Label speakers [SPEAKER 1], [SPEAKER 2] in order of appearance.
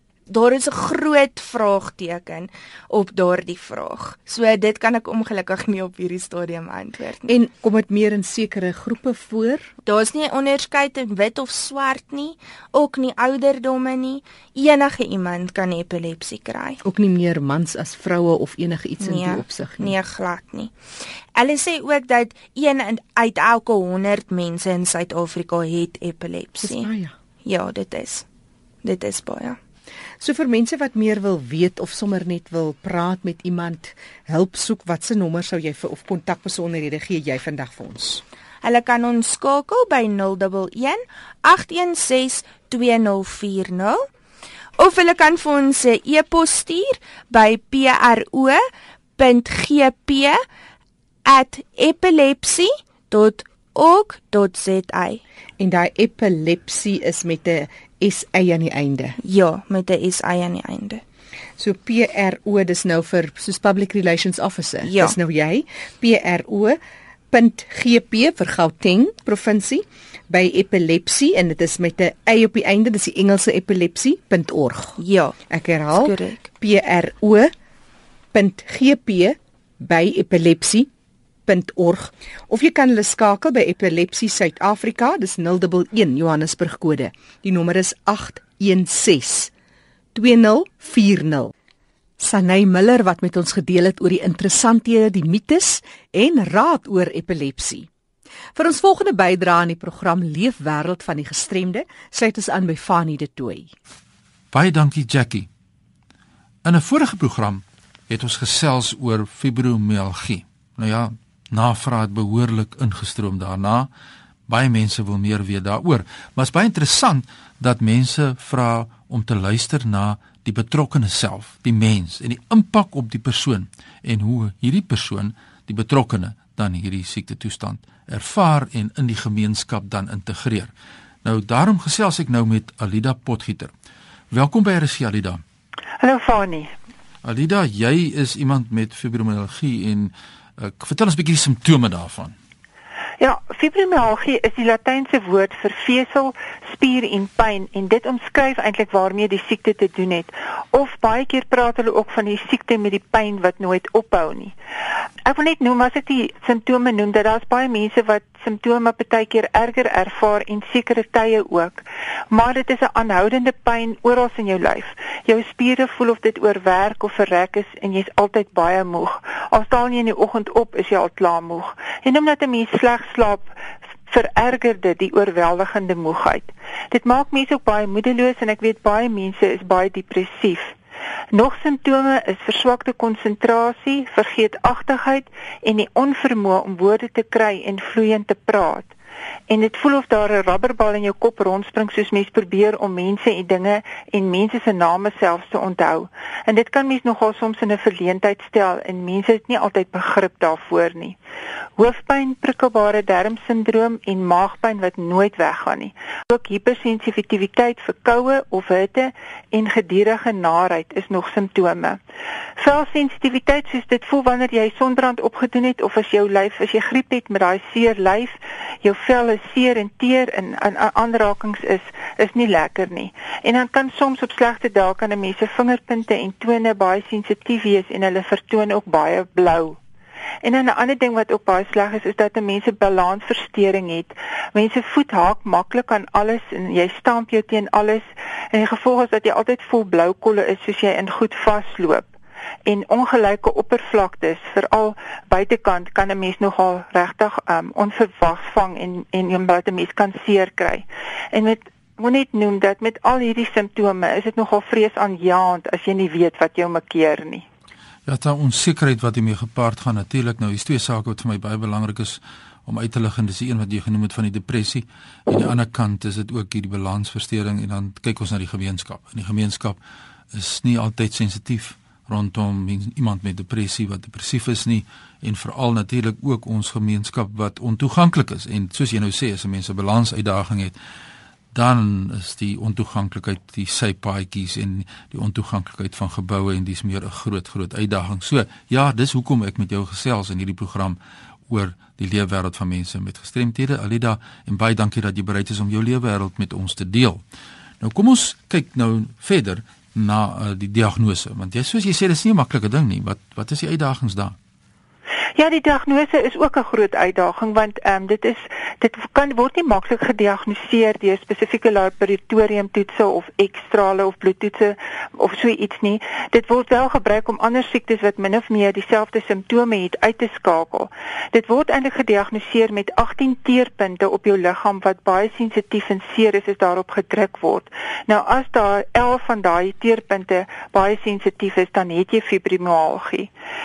[SPEAKER 1] Daar is 'n groot vraagteken op daardie vraag. So dit kan ek ongelukkig nie op hierdie stadium antwoord
[SPEAKER 2] nie. En kom dit meer in sekere groepe voor?
[SPEAKER 1] Daar's nie 'n onderskeid in wit of swart nie, ook nie ouderdomme nie. Enige iemand kan epilepsie kry.
[SPEAKER 2] Ook nie meer mans as vroue of enige iets nee, in die opsig
[SPEAKER 1] nie. Nee, glad nie. Hulle sê ook dat 1 uit elke 100 mense in Suid-Afrika het epilepsie. Ja, dit is. Dit is baie.
[SPEAKER 2] So vir mense wat meer wil weet of sommer net wil praat met iemand, help soek, watse nommer sou jy vir of kontakbesonderhede gee jy vandag vir ons?
[SPEAKER 1] Hulle kan ons skakel by 011 816 2040 of hulle kan vir ons 'n e-pos stuur by pro.epilepsy.org.za.
[SPEAKER 2] En daai epilepsie is met 'n S A aan die einde.
[SPEAKER 1] Ja, met 'n S A aan die einde.
[SPEAKER 2] So P R O dis nou vir soos public relations officer.
[SPEAKER 1] Ja.
[SPEAKER 2] Dis nou jy. P R O .gp vir Gauteng provinsie by epilepsie en dit is met 'n y op die einde dis die Engelse epilepsie.org.
[SPEAKER 1] Ja,
[SPEAKER 2] ek herhaal. P R O .gp by epilepsie www.epilepsie.org of jy kan hulle skakel by Epilepsie Suid-Afrika, dis 011 Johannesburg kode. Die nommer is 816 2040. Sanay Miller wat met ons gedeel het oor die interessanthede, die mites en raad oor epilepsie. Vir ons volgende bydrae aan die program Leefwêreld van die Gestremde, sluit ons aan by Fanie De Tooy.
[SPEAKER 3] Baie dankie Jackie. In 'n vorige program het ons gesels oor fibromialgie. Nou ja, navraag het behoorlik ingestroom daarna. Baie mense wil meer weet daaroor, maar is baie interessant dat mense vra om te luister na die betrokkene self, die mens en die impak op die persoon en hoe hierdie persoon, die betrokkene, dan hierdie siekte toestand ervaar en in die gemeenskap dan integreer. Nou daarom gesels ek nou met Alida Potgieter. Welkom by RC Alida.
[SPEAKER 4] Hallo Fani.
[SPEAKER 3] Alida, jy is iemand met fibromialgie en uh, vertel ons 'n bietjie die simptome daarvan.
[SPEAKER 4] Ja, fibromialgie is die latynse woord vir vesel, spier en pyn en dit omskryf eintlik waarmee die siekte te doen het. Of baie keer praat hulle ook van die siekte met die pyn wat nooit ophou nie. Ek wil net noem as ek die simptome noem dat daar's baie mense wat simptome baie keer erger ervaar en sekere tye ook. Maar dit is 'n aanhoudende pyn oral in jou lyf. Jou spiere voel of dit oorwerk of verrek is en jy's altyd baie moeg. Al staan jy in die oggend op, is jy al klaar moeg. En omdat 'n mens sleg slaap, vererger dit die oorweldigende moegheid. Dit maak mense ook baie moedeloos en ek weet baie mense is baie depressief. Nog simptome is verswakte konsentrasie, vergeetachtigheid en die onvermoë om woorde te kry en vloeiend te praat. En dit voel of daar 'n rubberbal in jou kop rondspring soos mens probeer om mense en dinge en mense se name selfs te onthou. En dit kan mens nogal soms in 'n verleentheid stel en mense het nie altyd begrip daarvoor nie. Hoofpyn, prikkelbare darmsindroom en maagpyn wat nooit weggaan nie. Ook hipersensitiwiteit vir koue of hitte en gedurende naarheid is nog simptome. Velsensitiwiteit soos dit voel wanneer jy sonbrand opgedoen het of as jou lyf as jy griep het met daai seer lyf, jou vel is seer en teer en aan aanrakings is is nie lekker nie. En dan kan soms op slegte dae kan 'n mens se vingerpunte en tone baie sensitief wees en hulle vertoon ook baie blou. En dan 'n ander ding wat ook baie sleg is, is dat mense balansversteuring het. Mense voet haak maklik aan alles en jy stamp jou teen alles en die gevolg is dat jy altyd vol blou kolle is soos jy in goed vasloop en ongelyke oppervlaktes veral buitekant kan 'n mens nogal regtig um, onverwags vang en en omdat 'n mens kan seer kry. En met moet net noem dat met al hierdie simptome is dit nogal vreesaanjaend as jy nie weet wat jou makkeer nie.
[SPEAKER 3] Ja, daai onsekerheid wat hiermee gepaard gaan natuurlik nou, hier's twee sake wat vir my baie belangrik is om uit te lig en dis die een wat jy genoem het van die depressie en die ander kant is dit ook hierdie balansversteuring en dan kyk ons na die gemeenskap. En die gemeenskap is nie altyd sensitief rondom iemand met depressie wat depressief is nie en veral natuurlik ook ons gemeenskap wat ontoeganklik is en soos jy nou sê as 'n balans uitdaging het dan is die ontoeganklikheid die sypaadjies en die ontoeganklikheid van geboue en dis meer 'n groot groot uitdaging. So ja, dis hoekom ek met jou gesels in hierdie program oor die leefwêreld van mense met gestremthede. Alida en baie dankie dat jy bereid is om jou leefwêreld met ons te deel. Nou kom ons kyk nou verder na uh, die diagnose. Want jy soos jy sê dis nie 'n maklike ding nie. Wat wat is die uitdagings daar
[SPEAKER 4] Ja, die diagnose is ook 'n groot uitdaging want ehm um, dit is dit kan word nie maklik gediagnoseer deur spesifieke laboratoriumtoetse of ekstrale of bloedtoetse of so iets nie. Dit word wel gebruik om ander siektes wat min of meer dieselfde simptome het uit te skakel. Dit word eintlik gediagnoseer met 18 teerpunte op jou liggaam wat baie sensitief en seer is as daarop gedruk word. Nou as daar 11 van daai teerpunte baie sensitief is, dan het jy fibromialgie.